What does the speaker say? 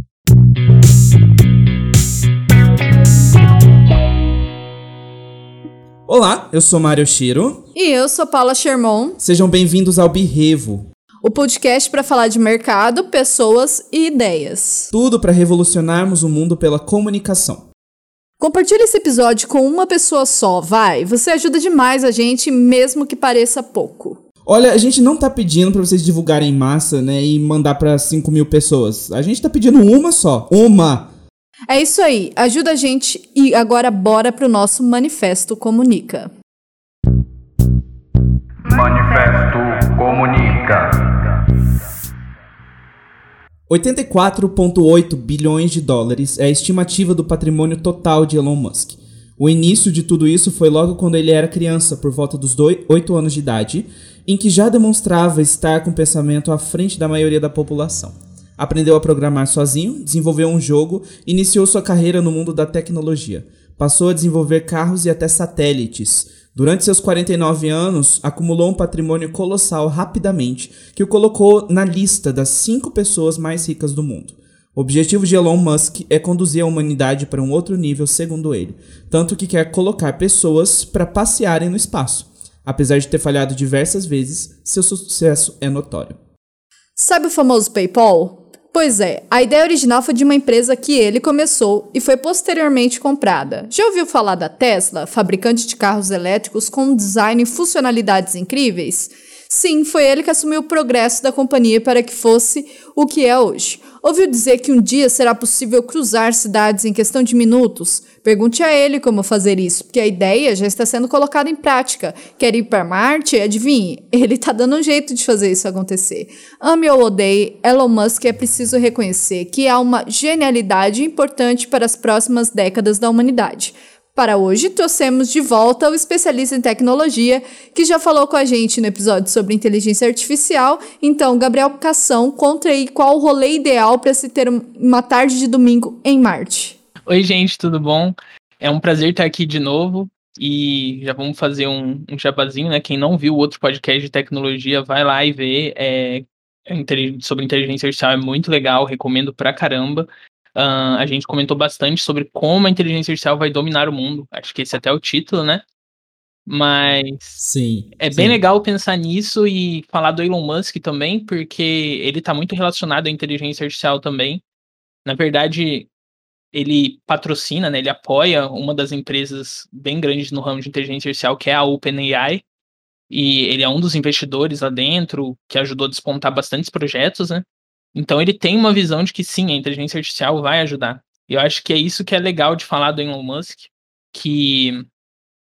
eu sou Mário Shiro. E eu sou Paula Sherman. Sejam bem-vindos ao Birrevo. O podcast para falar de mercado, pessoas e ideias. Tudo para revolucionarmos o mundo pela comunicação. Compartilhe esse episódio com uma pessoa só, vai. Você ajuda demais a gente, mesmo que pareça pouco. Olha, a gente não tá pedindo para vocês divulgarem em massa, né, e mandar para 5 mil pessoas. A gente tá pedindo uma só. Uma! É isso aí, ajuda a gente e agora bora pro nosso Manifesto Comunica. Manifesto Comunica. 84,8 bilhões de dólares é a estimativa do patrimônio total de Elon Musk. O início de tudo isso foi logo quando ele era criança, por volta dos 8 anos de idade, em que já demonstrava estar com pensamento à frente da maioria da população aprendeu a programar sozinho, desenvolveu um jogo iniciou sua carreira no mundo da tecnologia. Passou a desenvolver carros e até satélites. Durante seus 49 anos, acumulou um patrimônio colossal rapidamente, que o colocou na lista das cinco pessoas mais ricas do mundo. O objetivo de Elon Musk é conduzir a humanidade para um outro nível, segundo ele, tanto que quer colocar pessoas para passearem no espaço. Apesar de ter falhado diversas vezes, seu sucesso é notório. Sabe o famoso PayPal? Pois é, a ideia original foi de uma empresa que ele começou e foi posteriormente comprada. Já ouviu falar da Tesla, fabricante de carros elétricos com design e funcionalidades incríveis? Sim, foi ele que assumiu o progresso da companhia para que fosse o que é hoje. Ouviu dizer que um dia será possível cruzar cidades em questão de minutos? Pergunte a ele como fazer isso, porque a ideia já está sendo colocada em prática. Quer ir para Marte? Adivinhe, ele está dando um jeito de fazer isso acontecer. Ame ou odeie, Elon Musk é preciso reconhecer que há uma genialidade importante para as próximas décadas da humanidade. Para hoje, trouxemos de volta o especialista em tecnologia, que já falou com a gente no episódio sobre inteligência artificial. Então, Gabriel Cação, conta aí qual o rolê ideal para se ter uma tarde de domingo em Marte. Oi, gente, tudo bom? É um prazer estar aqui de novo. E já vamos fazer um, um jabazinho, né? Quem não viu o outro podcast de tecnologia, vai lá e vê. É, sobre inteligência artificial é muito legal, recomendo pra caramba. Uh, a gente comentou bastante sobre como a inteligência artificial vai dominar o mundo. Acho que esse é até o título, né? Mas sim, é sim. bem legal pensar nisso e falar do Elon Musk também, porque ele está muito relacionado à inteligência artificial também. Na verdade, ele patrocina, né, ele apoia uma das empresas bem grandes no ramo de inteligência artificial, que é a OpenAI. E ele é um dos investidores lá dentro, que ajudou a despontar bastantes projetos, né? Então ele tem uma visão de que sim, a inteligência artificial vai ajudar. E eu acho que é isso que é legal de falar do Elon Musk, que